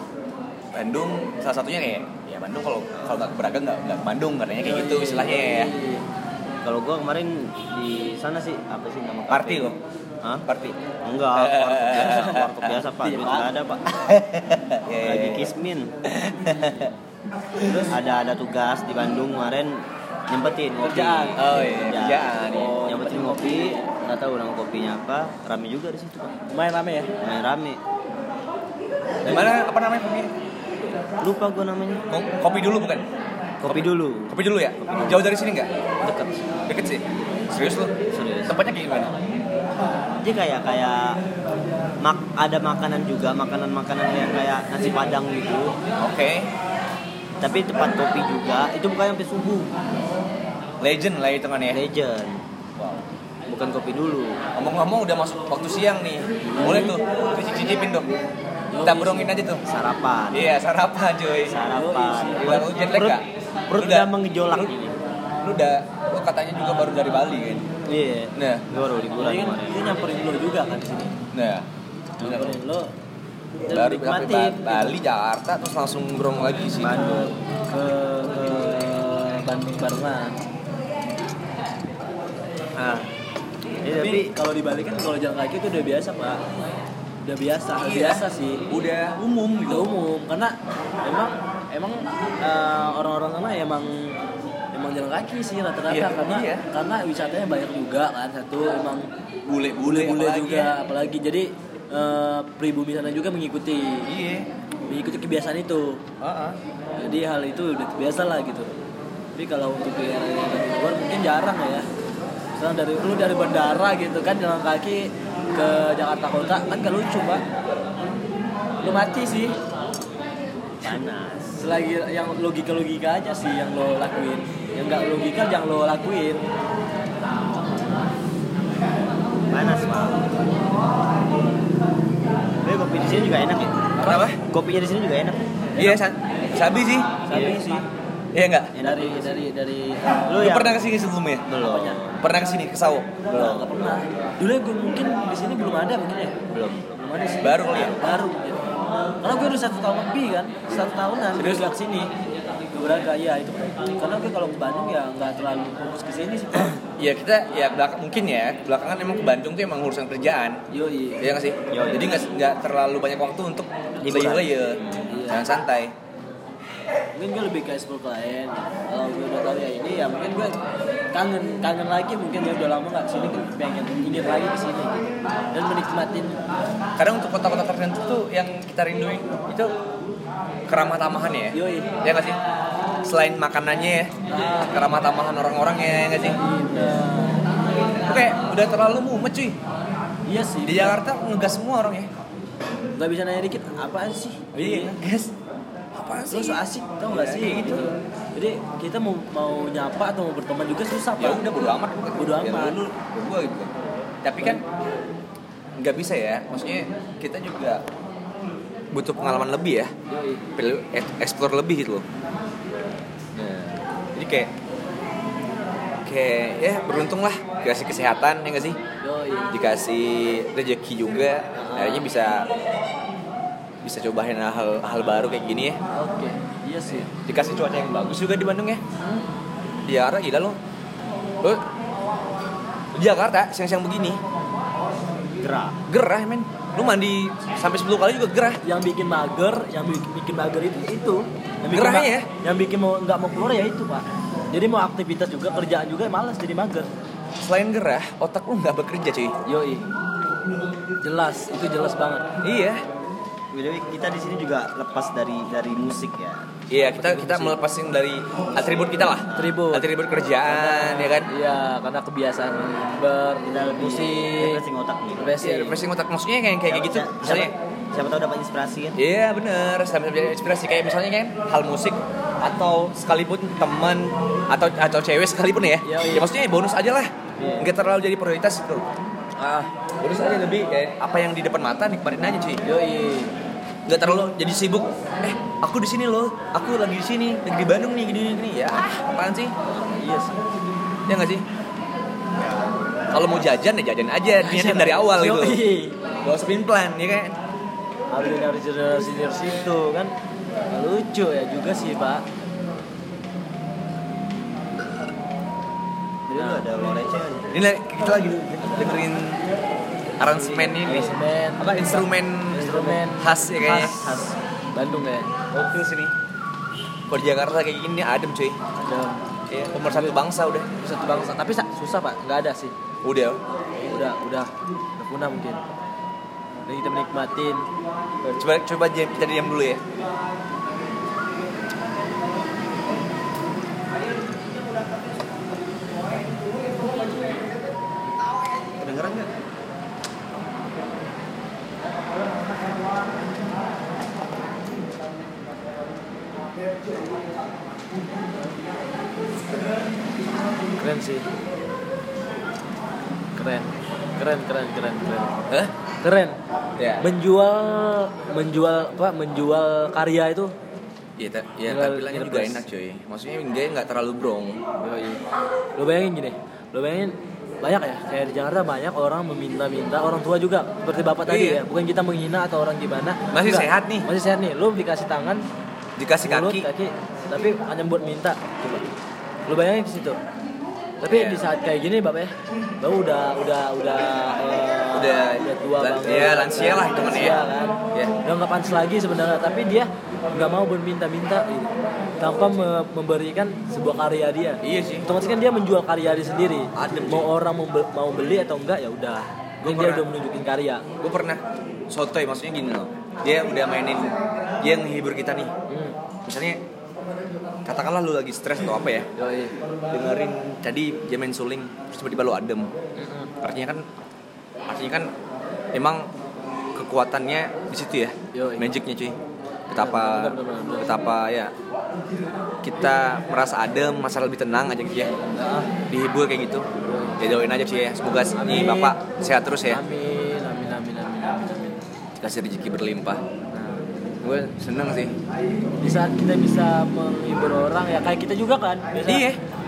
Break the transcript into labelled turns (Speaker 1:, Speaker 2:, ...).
Speaker 1: Bandung salah satunya nih ya Bandung kalau kalau nggak ke Braga nggak nggak ke Bandung katanya kayak gitu istilahnya ya
Speaker 2: Kalau gua kemarin di sana sih apa sih nama
Speaker 1: party
Speaker 2: kafe?
Speaker 1: loh
Speaker 2: Hah?
Speaker 1: party
Speaker 2: Enggak, warteg biasa, warteg biasa Pak.
Speaker 3: Iya,
Speaker 2: Duit
Speaker 3: Pak.
Speaker 2: nggak ada, Pak.
Speaker 1: Ya, ya,
Speaker 2: Lagi
Speaker 1: ya.
Speaker 2: kismin. Terus ada ada tugas di Bandung kemarin nyempetin ngopi.
Speaker 3: Kerjaan.
Speaker 1: oh iya kerjaan ya.
Speaker 3: Oh,
Speaker 2: nyempetin ngopi, nggak tahu nama kopinya apa. Rame juga di situ, Pak.
Speaker 3: lumayan rame ya
Speaker 2: Main rame.
Speaker 1: gimana apa namanya kopi
Speaker 2: Lupa gua namanya.
Speaker 1: Ko- kopi dulu bukan
Speaker 2: Kopi dulu.
Speaker 1: kopi dulu ya jauh dari sini nggak
Speaker 2: Dekat.
Speaker 1: deket sih serius lu
Speaker 2: Serius.
Speaker 1: tempatnya kayak gimana
Speaker 2: Jadi kayak kayak mak ada makanan juga, makanan-makanan yang kayak nasi padang gitu.
Speaker 1: oke
Speaker 2: Tapi tempat kopi juga. Itu bukan sampai subuh.
Speaker 1: legend lah hitungannya ya.
Speaker 2: Legend.
Speaker 1: wow.
Speaker 2: Bukan kopi dulu.
Speaker 1: ngomong-ngomong udah masuk waktu siang nih boleh tuh cicip-cicipin dong kita burungin aja tuh
Speaker 2: Sarapan.
Speaker 1: Iya sarapan cuy.
Speaker 2: Sarapan.
Speaker 1: Gila lu jet lag
Speaker 2: Perut-
Speaker 1: gak?
Speaker 2: perut
Speaker 1: Lu
Speaker 2: udah mengejolak
Speaker 1: lu-
Speaker 2: ini.
Speaker 1: Lu udah, lu katanya juga baru dari Bali kan?
Speaker 2: Iya.
Speaker 1: Nah,
Speaker 2: Gue baru liburan
Speaker 3: Jadi kan
Speaker 2: kemarin.
Speaker 3: itu nyamperin lo juga kan di sini
Speaker 1: nah. Udah.
Speaker 3: nyamperin lo Dan
Speaker 1: Baru sampai
Speaker 3: nikmatin
Speaker 1: Ba- Bali, Jakarta, terus langsung brong lagi sih.
Speaker 3: Bandung ke ke Bandung barengan Nah,
Speaker 2: Ah. Iya,
Speaker 3: tapi
Speaker 2: tapi
Speaker 3: kalau di Bali kan kalau jalan kaki itu udah biasa pak udah biasa hal
Speaker 1: Iya.
Speaker 3: biasa sih
Speaker 1: Udah umum
Speaker 3: udah
Speaker 1: gitu.
Speaker 3: umum karena emang emang eh, orang-orang sana emang emang jalan kaki sih rata-rata
Speaker 1: Iya,
Speaker 3: karena
Speaker 1: iya.
Speaker 3: karena wisatanya banyak juga kan satu emang
Speaker 1: Bule-bule
Speaker 3: bule-bule
Speaker 1: apalagi
Speaker 3: juga ya. apalagi jadi eh, pribumi sana juga mengikuti
Speaker 1: ya. Iya.
Speaker 3: mengikuti kebiasaan itu
Speaker 1: Heeh.
Speaker 3: jadi hal itu udah biasa lah gitu tapi kalau untuk di daerah dari luar mungkin jarang ya misalnya dari lu dari bandara gitu kan jalan kaki ke Jakarta Kota kan gak lucu pak lu mati sih
Speaker 2: panas.
Speaker 3: selagi yang logika logika aja sih yang lo lakuin yang nggak logika jangan lo lakuin
Speaker 2: Panas pak. Tapi kopi di sini juga enak ya.
Speaker 1: Kenapa?
Speaker 2: Kopinya di sini juga enak.
Speaker 1: Iya, sa- sabi sih.
Speaker 3: tapi sih
Speaker 1: Iya enggak?
Speaker 3: dari dari dari eh,
Speaker 1: Lu
Speaker 2: Lu yang
Speaker 1: pernah kesini sebelumnya?
Speaker 2: belum?
Speaker 1: Pernah kesini ke Sawo?
Speaker 3: nggak nggak pernah dulu ya gue mungkin di sini belum ada mungkin ya
Speaker 2: Belum.
Speaker 3: belum ada sih
Speaker 1: Baru kali ya?
Speaker 3: baru gitu. karena gue udah satu tahun lebih kan satu tahunan terus gak kesini ke Braga ya itu karena gue kalau ke Bandung ya nggak terlalu fokus ke sini sih Pak.
Speaker 1: Ya kita ya belak- mungkin ya belakangan emang ke Bandung tuh emang urusan kerjaan.
Speaker 3: yoi
Speaker 1: Iya nggak sih?
Speaker 2: Iya, iya.
Speaker 1: Jadi nggak nggak terlalu banyak waktu untuk
Speaker 2: Liburan.
Speaker 1: layer-layer.
Speaker 3: Iya.
Speaker 1: Jangan santai.
Speaker 3: mungkin gue lebih ke explore klien kalau gue udah tahu ya ini ya mungkin gue kangen kangen lagi mungkin gue udah lama nggak kesini gue pengen ingin lagi ke sini gitu. dan menikmatin
Speaker 1: Kadang untuk kota-kota tertentu tuh yang kita rinduin itu keramah tamahan ya.
Speaker 3: Yoi.
Speaker 1: Iya nggak sih? Selain makanannya ya,
Speaker 3: Ah.
Speaker 1: keramah iya tamahan orang-orangnya ya nggak sih?
Speaker 3: Nah,
Speaker 1: Oke, udah terlalu mumet cuy.
Speaker 3: Iya sih.
Speaker 1: Di Jakarta ngegas semua orang ya.
Speaker 3: Gak bisa nanya dikit, apaan sih?
Speaker 1: Iya, ngegas. Apaan
Speaker 3: Lo
Speaker 1: sih?
Speaker 3: so asik tau gak
Speaker 1: Iya,
Speaker 3: sih?
Speaker 1: kayak gitu.
Speaker 3: Gitu. Jadi kita mau mau nyapa atau mau berteman juga susah
Speaker 1: Ya
Speaker 3: Pak.
Speaker 1: udah bodo amat.
Speaker 3: Bodo
Speaker 1: Ya
Speaker 3: amat.
Speaker 1: lu, gua gitu. Tapi kan nggak bisa ya. Maksudnya kita juga butuh pengalaman lebih ya.
Speaker 3: Yoi.
Speaker 1: perlu ek- explore lebih gitu loh. Nah, jadi kayak kayak ya beruntung lah dikasih kesehatan ya nggak sih?
Speaker 3: Yoi.
Speaker 1: Dikasih rezeki juga, akhirnya bisa bisa cobain hal hal baru kayak gini ya.
Speaker 3: Oke. Iya sih.
Speaker 1: Dikasih cuaca yang bagus juga di Bandung ya.
Speaker 3: Hmm.
Speaker 1: Di Arab gila lo. Lo di Jakarta siang-siang begini
Speaker 2: gerah
Speaker 1: gerah men. Lu mandi sampai 10 kali juga gerah.
Speaker 3: Yang bikin mager, yang bikin, bikin mager itu itu. Yang bikin
Speaker 1: Gerahnya
Speaker 3: ma-
Speaker 1: ya?
Speaker 3: Yang bikin mau nggak mau keluar ya itu Pak. Jadi mau aktivitas juga kerjaan juga malas jadi mager.
Speaker 1: Selain gerah, otak lu nggak bekerja cuy.
Speaker 3: Yoi. Jelas, itu jelas banget.
Speaker 1: Iya,
Speaker 2: By the way, kita di sini juga lepas dari dari musik ya
Speaker 1: Iya kita kita melepasin dari atribut kita lah.
Speaker 3: Atribut.
Speaker 1: Atribut kerjaan ya kan.
Speaker 3: Iya, karena kebiasaan Iya, bermusik,
Speaker 2: refreshing otak nih
Speaker 1: Iya,
Speaker 3: refreshing.
Speaker 1: refreshing otak maksudnya kayak kayak gitu.
Speaker 2: siapa,
Speaker 1: Misalnya.
Speaker 2: siapa tahu dapat inspirasi kan
Speaker 1: Iya bener, sambil jadi inspirasi kayak misalnya kan hal musik atau sekalipun teman atau atau cewek sekalipun
Speaker 3: Iya,
Speaker 1: ya.
Speaker 3: iya.
Speaker 1: Ya maksudnya bonus aja lah.
Speaker 3: Iya.
Speaker 1: Enggak terlalu jadi prioritas gitu. Ah, bonus aja lebih kayak apa yang di depan mata nikmatin aja cuy.
Speaker 3: Yoi.
Speaker 1: Enggak terlalu jadi sibuk. Eh, aku di sini loh. Aku lagi di sini, lagi di Bandung nih gini gini. Ya, apaan sih?
Speaker 3: Iya sih.
Speaker 1: Ya nggak sih? Kalau mau jajan ya jajan aja, niatin dari awal gitu.
Speaker 3: Yoi.
Speaker 1: Gak usah pin plan, ya kan?
Speaker 3: Harus dari generasi dari situ kan Nggak lucu ya juga sih pak.
Speaker 2: jadi lu ada Lorece kan?
Speaker 1: Ini lah, kita lagi dengerin aransemen ini.
Speaker 3: Instrumen,
Speaker 1: Apa instrumen
Speaker 3: instrumen
Speaker 1: khas ya kayaknya.
Speaker 3: Iya, khas, khas Bandung ya.
Speaker 1: Oke sini. Kalau di Jakarta kayak gini adem cuy.
Speaker 3: Ada
Speaker 1: Ya, pemersatu bangsa udah.
Speaker 3: satu bangsa, tapi sa- susah pak, nggak ada sih.
Speaker 1: Udah.
Speaker 3: Udah, udah, udah punah mungkin. Jadi kita menikmatin.
Speaker 1: Coba coba jam, kita diam dulu ya.
Speaker 2: kedengeran nggak
Speaker 3: Keren sih. Keren, keren, keren, keren, keren.
Speaker 1: Hah?
Speaker 3: Keren.
Speaker 1: Ya.
Speaker 3: Menjual, menjual apa? Menjual karya itu.
Speaker 1: Iya, ta- ya,
Speaker 3: Tinggal
Speaker 1: tampilannya juga
Speaker 3: direbus.
Speaker 1: enak cuy. Maksudnya dia nggak terlalu brong.
Speaker 3: Yoi. Lo bayangin gini, lo bayangin banyak ya kayak di Jakarta banyak orang meminta-minta orang tua juga seperti bapak tadi ya
Speaker 1: Iya.
Speaker 3: bukan kita menghina atau orang gimana
Speaker 1: Masih
Speaker 3: Enggak.
Speaker 1: sehat nih.
Speaker 3: masih sehat nih lo dikasih tangan
Speaker 1: Dikasih
Speaker 3: mulut, kan?
Speaker 1: kaki,
Speaker 3: kaki tapi hanya buat minta coba lo bayangin ke situ tapi
Speaker 1: Iya.
Speaker 3: di saat kayak gini bapak ya lo udah udah udah eh,
Speaker 1: Udah,
Speaker 3: udah tua
Speaker 1: lan-
Speaker 3: banget
Speaker 1: iya, lansia lah hitungannya ya.
Speaker 3: Lansia kan
Speaker 1: Iya.
Speaker 3: udah nggak pantas lagi sebenarnya tapi dia nggak mau berminta-minta gitu tanpa me- memberikan sebuah karya dia
Speaker 1: Iya sih.
Speaker 3: otomatis kan dia menjual karya dia sendiri
Speaker 1: Adem,
Speaker 3: mau orang mau, be- mau beli atau enggak ya udah yang dia
Speaker 1: pernah-
Speaker 3: udah menunjukin karya
Speaker 1: gue pernah sotoy maksudnya gini loh dia udah mainin dia ngehibur kita nih
Speaker 3: hmm.
Speaker 1: misalnya katakanlah lu lagi stres atau apa ya
Speaker 3: Yoi.
Speaker 1: dengerin tadi dia main suling terus tiba-tiba lu adem
Speaker 3: Mm-mm.
Speaker 1: artinya kan artinya kan emang kekuatannya di situ ya
Speaker 3: Yoi.
Speaker 1: magicnya cuy
Speaker 3: iya. Benar,
Speaker 1: betapa
Speaker 3: benar, benar, benar.
Speaker 1: betapa ya kita merasa adem merasa lebih tenang aja gitu ya
Speaker 3: Nah,
Speaker 1: dihibur kayak gitu ya doain aja cuy ya semoga
Speaker 3: Amin.
Speaker 1: ini bapak sehat terus ya
Speaker 3: amin amin amin amin amin, amin.
Speaker 1: kasih rezeki berlimpah
Speaker 3: Nah,
Speaker 1: gue seneng sih
Speaker 3: di saat kita bisa menghibur orang ya kayak kita juga kan bisa
Speaker 1: Iya.
Speaker 3: eh,